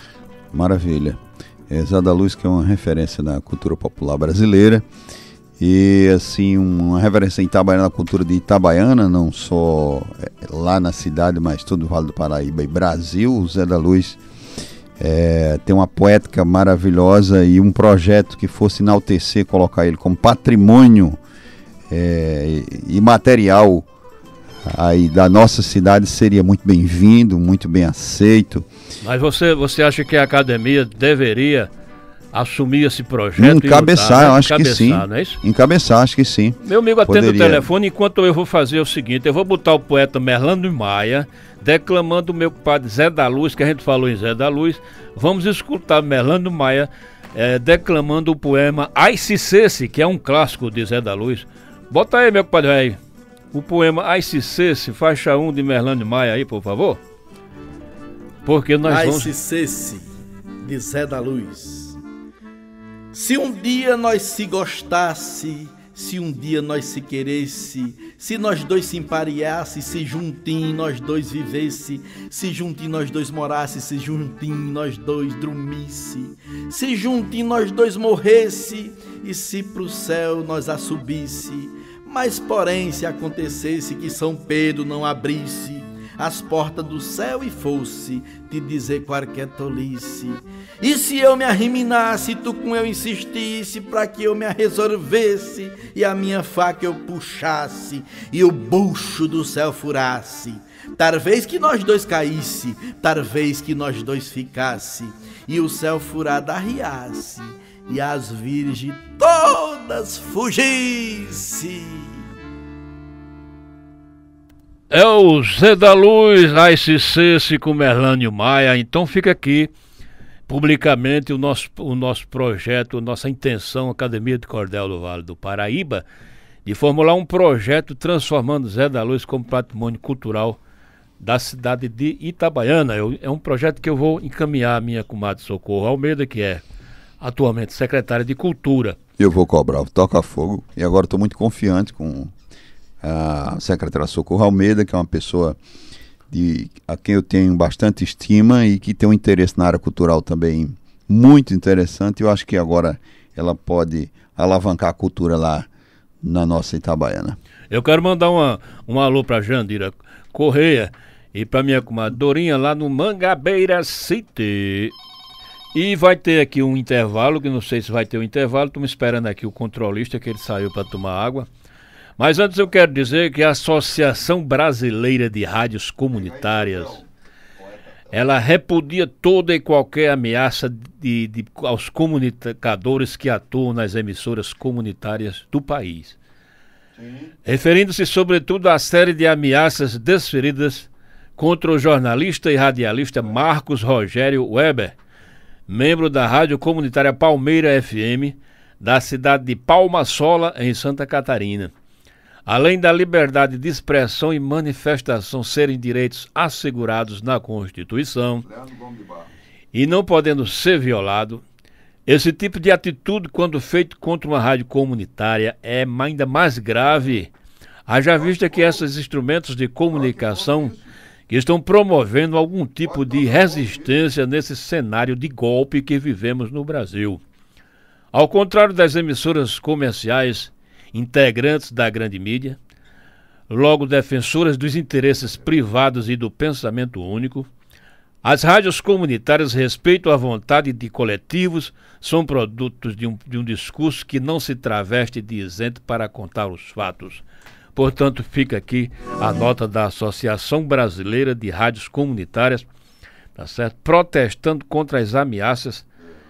Maravilha. É, Zé da Luz que é uma referência na cultura popular brasileira e assim, uma reverência em Itabaiana, na cultura de Itabaiana, não só é, lá na cidade, mas todo o Vale do Paraíba e Brasil. O Zé da Luz é, tem uma poética maravilhosa e um projeto que fosse enaltecer, colocar ele como patrimônio é, imaterial aí da nossa cidade seria muito bem-vindo, muito bem aceito. Mas você, você acha que a academia deveria assumir esse projeto? Encabeçar, né? eu acho Encabeçar, que sim. Não é isso? Encabeçar, acho que sim. Meu amigo atende o telefone enquanto eu vou fazer o seguinte: eu vou botar o poeta Merlando Maia declamando o meu padre Zé da Luz, que a gente falou em Zé da Luz. Vamos escutar Merlando Maia é, declamando o poema Ai Se Cesse, que é um clássico de Zé da Luz. Bota aí, meu padre aí, o poema Ai Se Cesse, faixa 1 de Merlando Maia aí, por favor. Porque nós Ai vamos... Se Cesse, de Zé da Luz. Se um dia nós se gostasse, se um dia nós se queresse, se nós dois se empareasse, se juntinho nós dois vivesse, se juntinho nós dois morasse, se juntinho nós dois dormisse, se juntinho nós dois morresse, e se pro céu nós a subisse, mas porém se acontecesse que São Pedro não abrisse, as portas do céu e fosse te dizer qualquer tolice. E se eu me arriminasse, tu com eu insistisse, para que eu me resolvesse, e a minha faca eu puxasse, e o bucho do céu furasse. Talvez que nós dois caísse, talvez que nós dois ficasse, e o céu furado arriasse, e as virgens todas fugisse. É o Zé da Luz, ASC com Merlânio Maia. Então fica aqui publicamente o nosso, o nosso projeto, nossa intenção, Academia de Cordel do Vale do Paraíba, de formular um projeto transformando Zé da Luz como patrimônio cultural da cidade de Itabaiana. Eu, é um projeto que eu vou encaminhar a minha comadre Socorro Almeida, que é atualmente secretária de Cultura. Eu vou cobrar o toca-fogo e agora estou muito confiante com a secretária Socorro Almeida, que é uma pessoa de, a quem eu tenho bastante estima e que tem um interesse na área cultural também muito interessante. Eu acho que agora ela pode alavancar a cultura lá na nossa Itabaiana. Eu quero mandar uma, um alô para Jandira Correia e para minha comadre Dorinha lá no Mangabeira City. E vai ter aqui um intervalo, que não sei se vai ter um intervalo, estamos esperando aqui o controlista que ele saiu para tomar água. Mas antes eu quero dizer que a Associação Brasileira de Rádios Comunitárias ela repudia toda e qualquer ameaça de, de, aos comunicadores que atuam nas emissoras comunitárias do país. Referindo-se sobretudo à série de ameaças desferidas contra o jornalista e radialista Marcos Rogério Weber, membro da Rádio Comunitária Palmeira FM, da cidade de Palma Sola, em Santa Catarina. Além da liberdade de expressão e manifestação serem direitos assegurados na Constituição e não podendo ser violado, esse tipo de atitude, quando feito contra uma rádio comunitária, é ainda mais grave, haja vista que esses instrumentos de comunicação que estão promovendo algum tipo de resistência nesse cenário de golpe que vivemos no Brasil. Ao contrário das emissoras comerciais, integrantes da grande mídia, logo defensoras dos interesses privados e do pensamento único, as rádios comunitárias respeitam a vontade de coletivos, são produtos de um, de um discurso que não se traveste de isento para contar os fatos. Portanto, fica aqui a nota da Associação Brasileira de Rádios Comunitárias, tá certo? protestando contra as ameaças